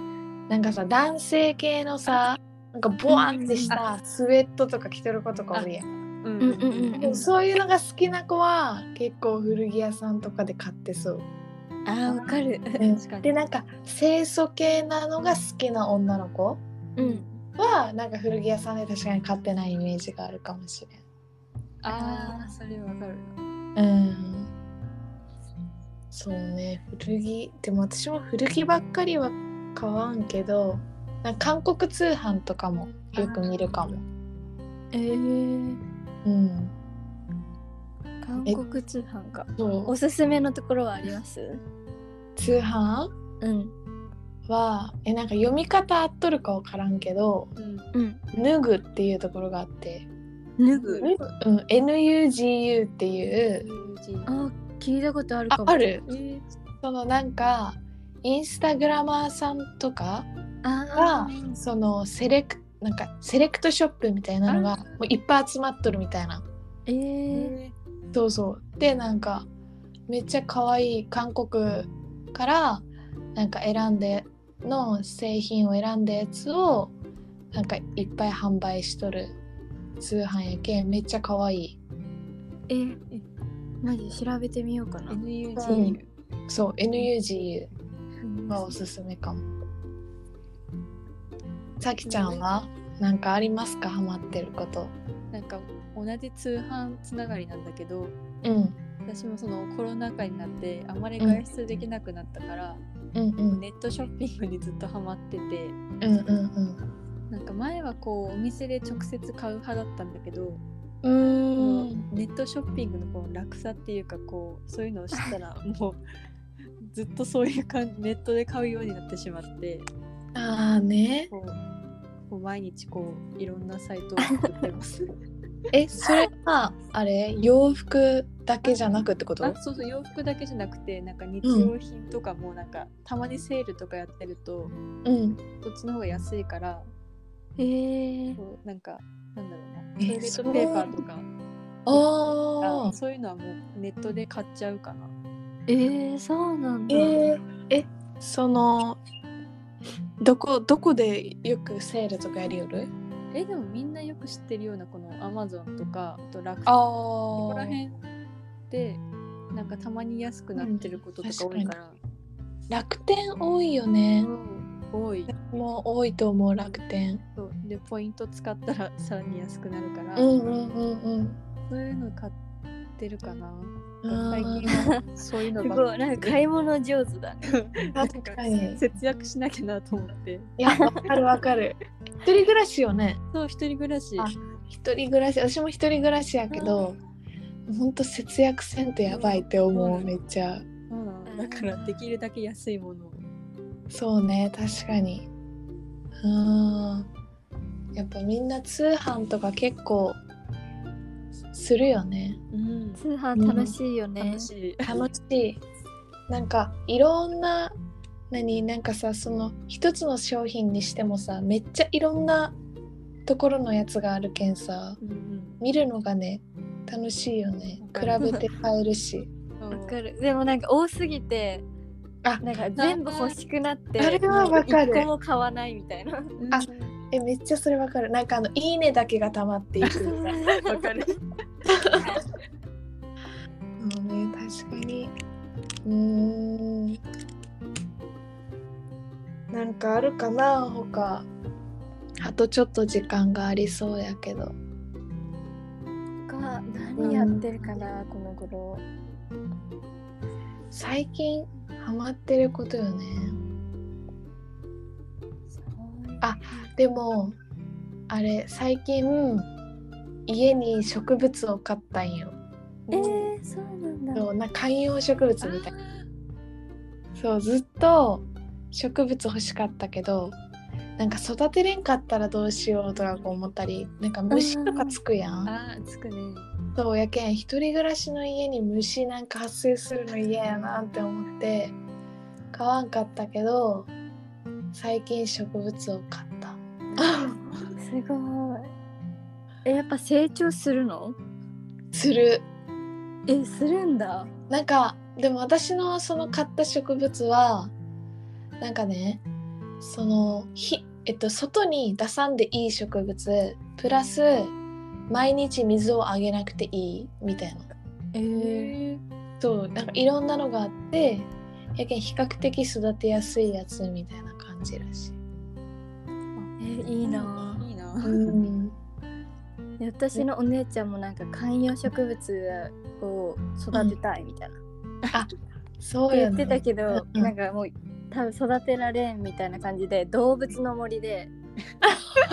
なんかさ男性系のさなんかボワンってしたスウェットとか着てる子とかおるやんうんうんうんうんでもそういうのが好きな子は結構古着屋さんとかで買ってそうあーわかる確かに。でなんか清楚系なのが好きな女の子うんはなんか古着屋さんで確かに買ってないイメージがあるかもしれんああ、それわかるな。うんそうね古着でも私も古着ばっかりは買わんけどなんか韓国通販とかもよく見るかもえー、うん韓国通販かそうおすすめのところはあります通販うんはえなんか読み方合っとるか分からんけどうんうん「脱ぐ」っていうところがあって脱「ぐぬぐうん、NUGU」っていうあ聞いたことあるかあもあるえーそのなんかインスタグラマーさんとかあがそのセレクなんかセレクトショップみたいなのがあもういっぱい集まっとるみたいなーえー、そうそうでなんかめっちゃ可愛い韓国からなんか選んでの製品を選んだやつをなんかいっぱい販売しとる通販やけんめっちゃ可愛いえマジ調べてみようかな NUGU そう NUGU がうおすすめかもさきちゃんはなんかありますかハマってることなんか同じ通販つながりなんだけどうん私もそのコロナ禍になってあまり外出できなくなったかうら、んうんネットショッピングにずっとハマっててうんうんなんか前はこうお店で直接買う派だったんだけど、うんうーんネットショッピングのこう楽さっていうかこうそういうのを知ったらもうずっとそういうかんネットで買うようになってしまってああねこうこう毎日こういろんなサイ トを作ってますえそれはあれ洋服だけじゃなくってことあそうそう洋服だけじゃなくてなんか日用品とかもなんか、たまにセールとかやってるとうんこっちの方が安いからえー、こうなんかなんだろうなえトイレットペーパーとかあああそういうのはもうネットで買っちゃうかな。えー、そうなんえだ、ー、えそのどこどこでよくセールとかやりよるえでもみんなよく知ってるようなこのアマゾンとかあと楽天あこここら辺でなんかたまに安くなってることとか多いから、楽天多いよね多いもう多いと思う楽天そうでポイント使ったらさらに安くなるから、うんうんうんそういうの買ってるかなうん最近はそういうのすばっごかいり なんか買い物上手だねななんんかかい節約しなきゃなと思ってやわかるわかる一人暮らしよねそう一人暮らしあ一人暮らし私も一人暮らしやけどほんと節約せんとやばいって思うめっちゃそうなのだからできるだけ安いものをそうね確かにうーんやっぱみんな通販とか結構するよねうん通販楽しいよね楽、しい楽しいなんかいろんな何なんかさその一つの商品にしてもさめっちゃいろんなところのやつがあるけんさうん見るのがね楽しいよね比べて買えるしうんわかるでもなんか多すぎてあなんか全部欲しくなってあれはわかる一個も買わないみたいなうんあえめっちゃそれわかるなんかあの「いいね」だけが溜まって いくみたいなわかる。そうね、確かに。うーん。なんかあるかな、他。あとちょっと時間がありそうやけど。他何やってるかな、この頃最近ハマってることよね。あでも、あれ、最近家に植物を買ったんよ。えー、そうなんだそうな観葉植物みたいな。そうずっと植物欲しかったけどなんか育てれんかったらどうしようとかこう思ったりなんか虫とかつくやん、あーつくね。そうやけん一人暮らしの家に虫なんか発生するの嫌やなって思って買わんかったけど最近植物を買 ったすごいえやっぱ成長するのするえするんだなんかでも私のその買った植物はなんかねそのひ、えっと、外に出さんでいい植物プラス毎日水をあげなくていいみたいなええそうなんかいろんなのがあってやけん比較的育てやすいやつみたいな感じらしい。えいいないいな。うん、ぁ私のお姉ちゃんもなんか観葉植物を育てたいみたいな、そうや言っねてたけど、うんなんかもう多分育てられんみたいな感じで動物の森 で